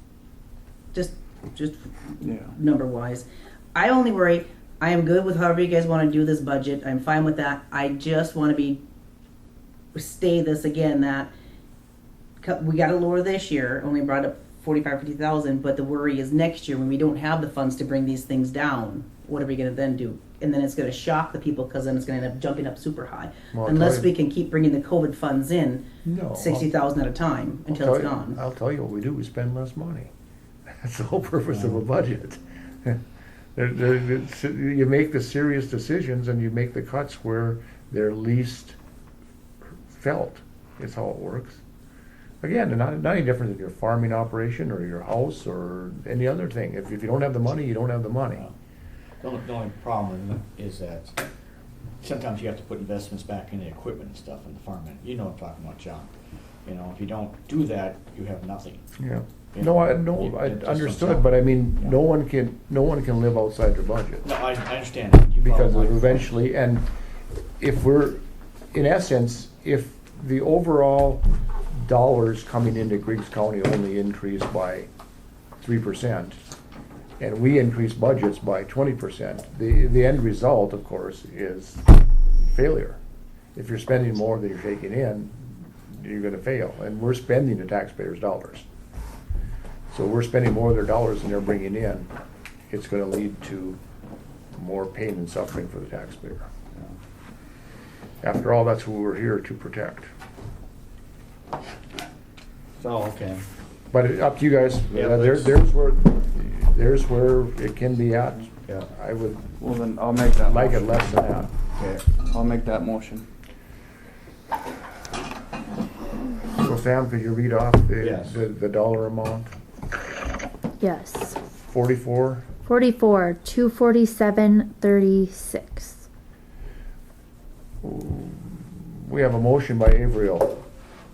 Just, just Yeah. number wise. I only worry. I am good with however you guys want to do this budget. I'm fine with that. I just want to be stay this again that cu- we got to lower this year. Only brought up 45, 50,000, but the worry is next year when we don't have the funds to bring these things down. What are we going to then do? And then it's going to shock the people because then it's going to end up jumping up super high. Well, I'll Unless tell you- we can keep bringing the COVID funds in, no. I'll- sixty thousand at a time I'll until tell it's you- gone. I'll tell you what we do, we spend less money. That's the whole purpose of a budget. There- there- it's- You make the serious decisions and you make the cuts where they're least felt, is how it works. Again, not, not any different than your farming operation or your house or any other thing. If, if you don't have the money, you don't have the money. The only, the only problem is that sometimes you have to put investments back in the equipment and stuff in the farm, and you know what I'm talking about, John. You know, if you don't do that, you have nothing. Yeah, no, I, no, I understood, but I mean, no one can, no one can live outside their budget. No, I, I understand. that. You because follow my- eventually, and if we're, in essence, if the overall dollars coming into Griggs County only increase by three percent, and we increase budgets by twenty percent, the, the end result, of course, is failure. If you're spending more than you're taking in, you're gonna fail, and we're spending the taxpayers' dollars. So we're spending more of their dollars than they're bringing in, it's gonna lead to more pain and suffering for the taxpayer. After all, that's who we're here to protect. So, okay. But it- up to you guys, Yeah, Uh, there, that's- there's where, there's where it can be at. Yeah. I would Well, then I'll make that. like it motion. less than that. Okay. I'll make that motion. So Sam, could you read off the, Yes. the, the dollar amount? Yes. Forty-four, 44, 247, 36. we have a motion by Averill